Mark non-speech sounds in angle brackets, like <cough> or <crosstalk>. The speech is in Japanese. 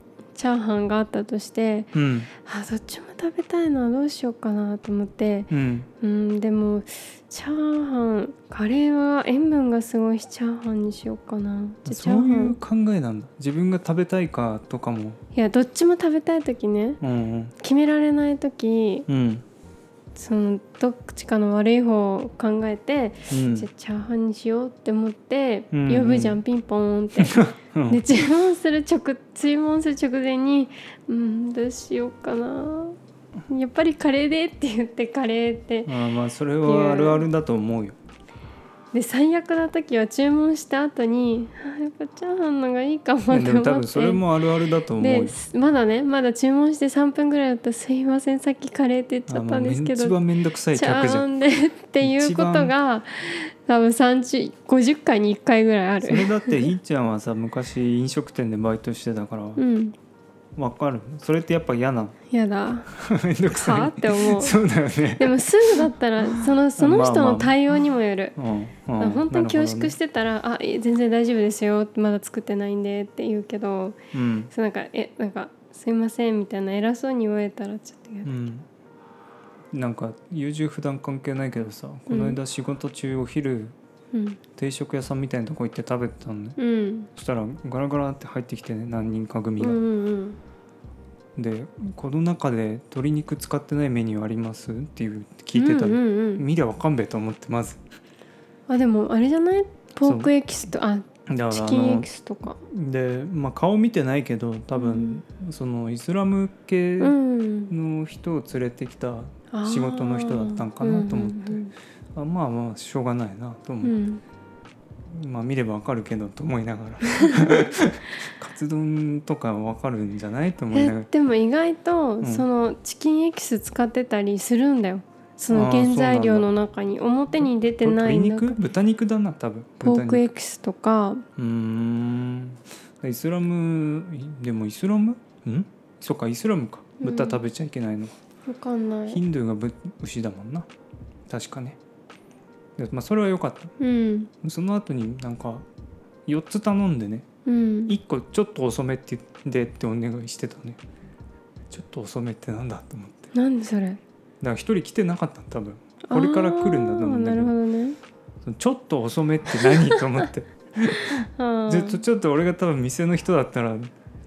チャーハンがあったとしてうんあどっちも食べたいなどうしようかなと思ってうんうんでもチャーハンカレーは塩分がすごいしチャーハンにしようかなじゃあチャーそハういうン考えなんだ自分が食べたいかとかもいやどっちも食べたい時ねうん決められない時うんうんそのどっちかの悪い方を考えて、うんじゃあチャーハンにしようって思って、うんうん呼ぶじゃんピンポーンって <laughs> うんで注文する直注文する直前に「うんどうしようかなやっぱりカレーで」って言ってカレーってあーまあそれはあるあるだと思うよで最悪な時は注文した後にあーやっぱチャーハンのがいいかもってで思も多っ分てそれもあるあるだと思うよですまだねまだ注文して3分ぐらいだったら「すいませんさっきカレーって言っちあゃーっまたあんめですけど一」番めんどくさいちゃ客じゃんうんでっていうことが多分30 50回に1回ぐらいあそる。れだってひんちゃんはさ昔飲食店でバイトしてたからうんわかるそれってやっぱ嫌なのやだめんどくかっさて思うい。そうだよねでもすぐだった <laughs> らそのその人の対応にもよる。うんあうん本当に恐縮しててたら「あえ全然大丈夫ですよまだ作ってないんで」って言うけどうんそうなんか「えなんかすいません」みたいな偉そうに言われたらちょっとやうだんなんか優柔不断関係ないけどさこの間仕事中お昼うん定食屋さんみたいなとこ行って食べてたんでうんそしたらガラガラって入ってきてね何人か組うんうが、んうんで「この中で鶏肉使ってないメニューあります?」っていう聞いてたうんの、うんうん見りゃわかんべえと思ってまずあでもあれじゃないポークエキスとだあからあチキンエのキスとかでまあ顔見てないけど多分、そのイスラム系うんの人を連れてきた、あー仕事の人だったんかなと思ってうんあまあまあしょうがないなとうんう思っんて、まあ見ればわかるけどと思いなが <laughs> らカツ丼とかわかるんじゃないとうん思いながえらでも意外と、んそのチキンエキス使ってたりするんだよそあのーそうなん原だ材料の中に表に出てない鶏んだ肉豚肉だな多分ポ豚ーク肉エキスとかうーんイスラムいでもイスラムんそっかイスラムかうん豚食べちゃいけないのか、わかんなヒいンドゥーがぶ牛だもんな確かねでまあそれは良かったうんその後になんか4つ頼んでねうん1個ちょっと遅めって言ってってお願いしてたねちょっと遅めってなんだと思ってだ何それから1人来てなかったの多分これから来るんだと思うんだけあーなるどほどねそのちょっと遅めって何と思ってあずっとーちょっと俺が多分店の人だったら